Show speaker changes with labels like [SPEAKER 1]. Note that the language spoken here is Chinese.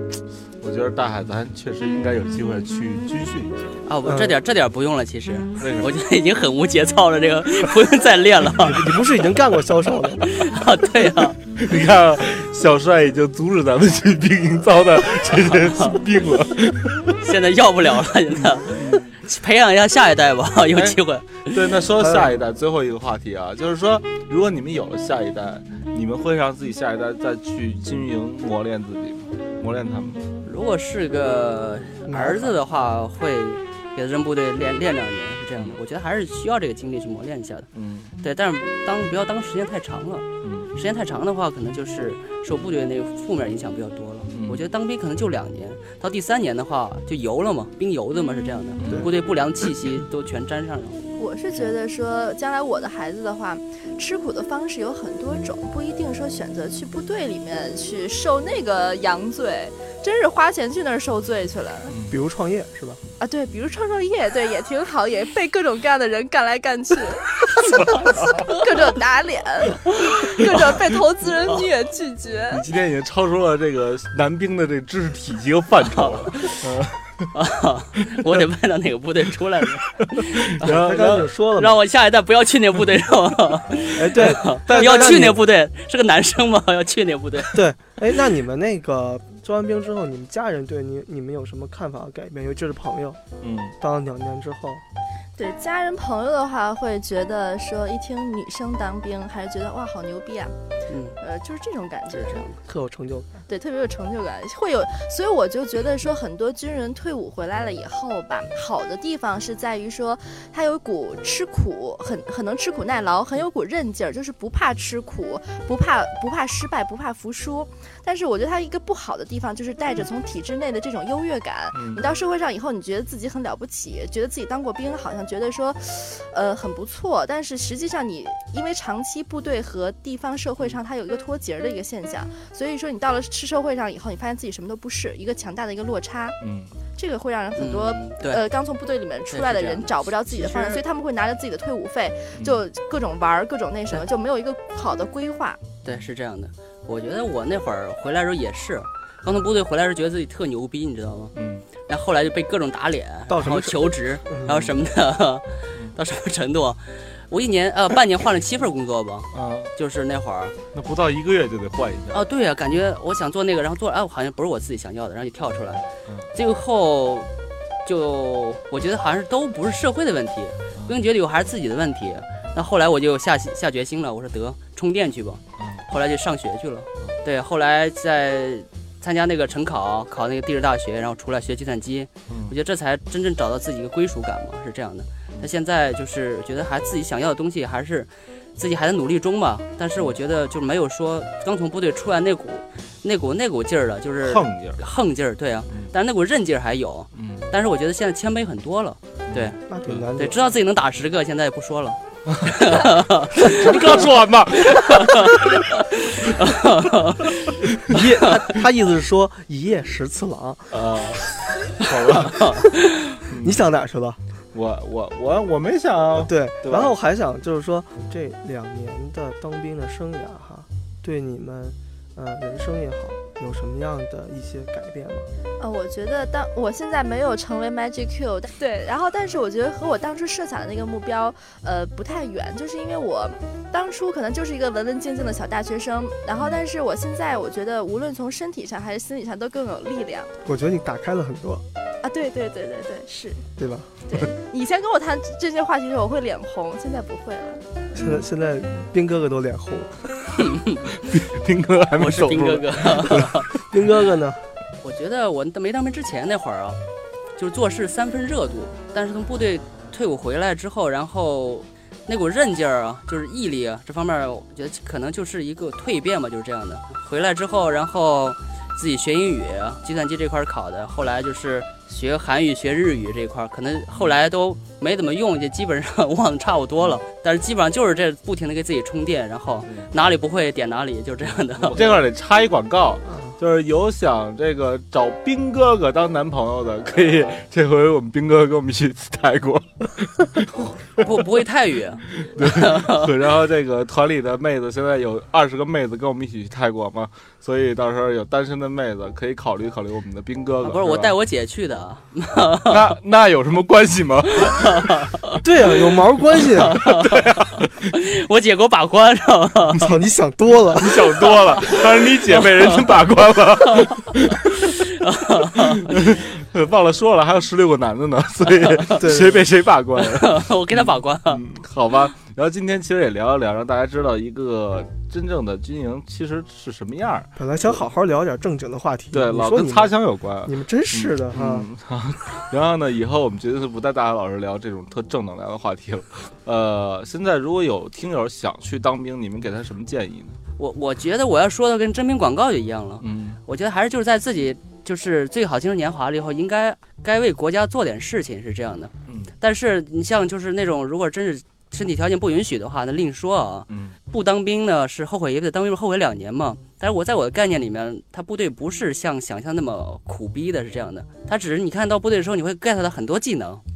[SPEAKER 1] 我觉得大海咱确实应该有机会去军训 一下。
[SPEAKER 2] 啊，我
[SPEAKER 3] 嗯
[SPEAKER 2] 这点儿这点儿不用了，其实
[SPEAKER 4] 嗯
[SPEAKER 1] 为什
[SPEAKER 2] 我觉得已经很无节操了，这个不用再练了
[SPEAKER 3] 你不是已经干过销售了吗？
[SPEAKER 2] 啊，对啊，
[SPEAKER 1] 你看，啊，小帅已经阻止咱们去兵营遭的 这些病了。
[SPEAKER 2] 现在要不了了，现在 培养一下下一代吧，有机会。
[SPEAKER 1] 对，那说到下 一代，最后一个话题啊，就是说，如果你们有了下一代，你们会让自己下一代再去军营磨练自己吗？磨练他们？
[SPEAKER 2] 如果是个
[SPEAKER 3] 嗯
[SPEAKER 2] 儿子的话，会给他扔部队练练两年，是这样的。我觉得还是需要这个精力去磨练一下的。
[SPEAKER 1] 嗯
[SPEAKER 2] 对，但是当不要当时间太长了，
[SPEAKER 1] 嗯
[SPEAKER 2] 时间太长的话，可能就是受部队那个负面影响比较多了。
[SPEAKER 1] 嗯
[SPEAKER 2] 我觉得当兵可能就两年，到第三年的话就游了嘛，兵游子嘛是这样的
[SPEAKER 1] 对，
[SPEAKER 2] 部队不良气息都全沾上了。
[SPEAKER 4] 我是觉得说，将来我的孩子的话，吃苦的方式有很多种，不一定说选择去部队里面去受那个洋罪，真是花钱去那儿受罪去了
[SPEAKER 3] 比如创业 是吧？
[SPEAKER 4] 啊！对，比如创创业，对，也挺好，也被各种各样的人干来干去，各种打脸，各种被投资人虐拒绝。
[SPEAKER 1] 你今天已经超出了这个男兵的这知识体系和范畴了。
[SPEAKER 2] 啊，我得问到哪个部队出来了，
[SPEAKER 1] 然后，
[SPEAKER 3] 他
[SPEAKER 1] 然
[SPEAKER 3] 刚
[SPEAKER 1] 后
[SPEAKER 3] 才就说了嘛，
[SPEAKER 2] 让我下一代不要去那部队是吗？
[SPEAKER 3] 哎对，但
[SPEAKER 2] 要去那
[SPEAKER 3] 那
[SPEAKER 2] 部队是个男生吗？要去那部队？
[SPEAKER 3] 对，哎，那你们那个做完兵之后，你们家人对你你们有什么看法和改变？尤其是朋友，
[SPEAKER 1] 嗯，
[SPEAKER 3] 当了两年之后，
[SPEAKER 4] 对家人朋友的话，会觉得说一听女生当兵，还是觉得哇好牛逼啊，
[SPEAKER 2] 嗯，
[SPEAKER 4] 呃，就是这种感觉
[SPEAKER 2] 就是。这样的。
[SPEAKER 3] 特有成就感。
[SPEAKER 4] 对，特别有成就感，会有，所以我就觉得说，很多军人退伍回来了以后吧，好的地方是在于说，他有股吃苦，很很能吃苦耐劳，很有股韧劲儿，就是不怕吃苦，不怕不怕失败，不怕服输。但是我觉得他一个不好的地方，就是带着从体制内的这种优越感，
[SPEAKER 1] 嗯
[SPEAKER 4] 你到社会上以后，你觉得自己很了不起，觉得自己当过兵，好像觉得说，呃，很不错，但是实际上你因为长期部队和地方社会上它有一个脱节儿的一个现象。所以说，你到了是社会上以后，你发现自己什么都不是，一个强大的一个落差，
[SPEAKER 1] 嗯，
[SPEAKER 4] 这个会让人很多、
[SPEAKER 2] 嗯对，
[SPEAKER 4] 呃刚从部队里面出来的
[SPEAKER 2] 对是这样
[SPEAKER 4] 人
[SPEAKER 2] 的嗯
[SPEAKER 4] 找不着自己的方向，
[SPEAKER 2] 其
[SPEAKER 4] 所
[SPEAKER 2] 实
[SPEAKER 4] 以他们会拿着自己的退伍费
[SPEAKER 1] 嗯
[SPEAKER 4] 就各种玩儿，各种那什么，就没有一个好的规划。
[SPEAKER 2] 对，是这样的。我觉得我那会儿回来的时候也是，刚从部队回来的时候觉得自己特牛逼，你知道吗？
[SPEAKER 1] 嗯。
[SPEAKER 2] 但后来就被各种打脸，
[SPEAKER 3] 到
[SPEAKER 2] 然
[SPEAKER 3] 什么
[SPEAKER 2] 后
[SPEAKER 3] 程
[SPEAKER 2] 求职，
[SPEAKER 3] 嗯
[SPEAKER 2] 然
[SPEAKER 1] 啊
[SPEAKER 2] 后什么的， 到什么程度？我一年呃半年换了七份工作吧，
[SPEAKER 1] 啊，
[SPEAKER 2] 就是那会儿
[SPEAKER 1] 那不到一个月就得换一下。
[SPEAKER 2] 哦，对呀、感觉我想做那个，然后做了，哎，好像不是我自己想要的，然后就跳出来
[SPEAKER 1] 嗯，
[SPEAKER 2] 最后就我觉得好像是都不是社会的问题，
[SPEAKER 1] 嗯
[SPEAKER 2] 冰决里我还是自己的问题。那后来我就下下决心了，我说得充电去吧
[SPEAKER 1] 嗯，
[SPEAKER 2] 后来就上学去了，对，后来在参加那个晨考，考那个地质大学，然后出来学计算机，我
[SPEAKER 1] 嗯
[SPEAKER 2] 觉得这才真正找到自己一个归属感嘛，是这样的。那现在就是觉得还自己想要的东西还是自己还在努力中吧，但是我觉得就没有说刚从部队出来那股那股那股劲儿了，就是
[SPEAKER 1] 横劲儿。
[SPEAKER 2] 横劲儿，对啊
[SPEAKER 1] 嗯，
[SPEAKER 2] 但是那股韧劲儿还有，
[SPEAKER 1] 嗯，
[SPEAKER 2] 但是我觉得现在谦卑很多了，对
[SPEAKER 3] 那挺难得。
[SPEAKER 2] 对，知道自己能打十个，现在也不说了。
[SPEAKER 1] 你刚说 完吧。
[SPEAKER 3] 一夜，他他意思是说一夜十次郎。
[SPEAKER 2] 呃
[SPEAKER 1] 啊，好吧，
[SPEAKER 3] 你想哪儿去了？
[SPEAKER 1] 我我我我没想啊。
[SPEAKER 3] 对，
[SPEAKER 1] 对吧
[SPEAKER 3] 然后我还想就是说，这两年的当兵的生涯哈，对你们，呃，人生也好，有什么样的一些改变吗？
[SPEAKER 4] 呃，我觉得当我现在没有成为 Magic Q，但对，然后但是我觉得和我当初设想的那个目标，呃，不太远，就是因为我当初可能就是一个文文静静的小大学生，然后但是我现在我觉得无论从身体上还是心理上都更有力量
[SPEAKER 3] 我觉得你打开了很多，
[SPEAKER 4] 啊！对对对对对，是。
[SPEAKER 3] 对吧？
[SPEAKER 4] 以前跟我谈
[SPEAKER 1] 嗯
[SPEAKER 4] 这些话题的时候，我会脸红，现在不会了。
[SPEAKER 3] 现在现在兵哥哥都脸红了，
[SPEAKER 1] 丁哥还没
[SPEAKER 2] 我是
[SPEAKER 1] 守
[SPEAKER 2] 丁
[SPEAKER 1] 住
[SPEAKER 2] 哥
[SPEAKER 1] 呢。
[SPEAKER 2] 哥。
[SPEAKER 3] 丁哥哥呢？
[SPEAKER 2] 我觉得我没当兵之前那会儿啊，就是做事三分热度，但是从部队退伍回来之后，然后那股韧劲儿啊，就是毅力啊，这方面儿我觉得可能就是一个蜕变吧，就是这样的。回来之后，然后自己学英语，计算机这块儿考的，后来就是学韩语、学日语这一块儿，可能后来都没怎么用，就基本上忘得差不多了。 但是基本上就是这不停的给自己充电，然后哪里不会点哪里，就这样的。
[SPEAKER 1] 这块儿得插一广告，
[SPEAKER 3] 啊，
[SPEAKER 2] 嗯
[SPEAKER 1] 就是有想这个找兵哥哥当男朋友的，可以这回我们兵哥哥跟我们一起去泰 国，
[SPEAKER 2] 不不会泰语，
[SPEAKER 1] 对，然后这个团里的妹子现在有二十个妹子跟我们一起去泰国嘛，所以到时候有单身的妹子可以考虑考虑我们的兵哥哥。
[SPEAKER 2] 啊不是我
[SPEAKER 1] 吧
[SPEAKER 2] 带我姐去的。啊。
[SPEAKER 1] 那那有什么关系吗？
[SPEAKER 3] 对啊，有毛关系啊！
[SPEAKER 2] 我姐给我把关上了。
[SPEAKER 3] 我操，你想多了。
[SPEAKER 1] 你想多了，但是你姐被人家把关了。呃 忘了说了，还有十六个男的 呢，所以
[SPEAKER 3] 对
[SPEAKER 1] 谁被谁把关？
[SPEAKER 2] 我给他把关了。
[SPEAKER 1] 嗯，好吧。然后今天其实也聊一聊，让大家知道一个真正的军营其实是什么样儿。
[SPEAKER 3] 本来想好好聊点正经的话题，
[SPEAKER 1] 对，
[SPEAKER 3] 你
[SPEAKER 1] 老
[SPEAKER 3] 说
[SPEAKER 1] 跟
[SPEAKER 3] 你
[SPEAKER 1] 擦
[SPEAKER 3] 们
[SPEAKER 1] 枪有关。
[SPEAKER 3] 你们真是的哈。
[SPEAKER 1] 嗯， 好。然后呢，以后我们绝对是不带大家老师聊这种特正能量的话 题了。呃，现在如果有听友想去当兵，你们给他什么建议呢？
[SPEAKER 2] 我我觉得我要说的跟真兵广告就一样了。
[SPEAKER 1] 嗯，
[SPEAKER 2] 我觉得还是就是在自己就是最好青春年华了以后，应该该为国家做点事情是这样的。
[SPEAKER 1] 嗯
[SPEAKER 2] 但是你像就是那种如果真是身体条件不允许的话，那另说啊。
[SPEAKER 1] 嗯，
[SPEAKER 2] 不当兵呢是后悔也得当兵，后悔两年嘛。但是我在我的概念里面，他部队不是像想象那么苦逼的，是这样的。他只是你看到部队的时候，你会 get 到很多技能，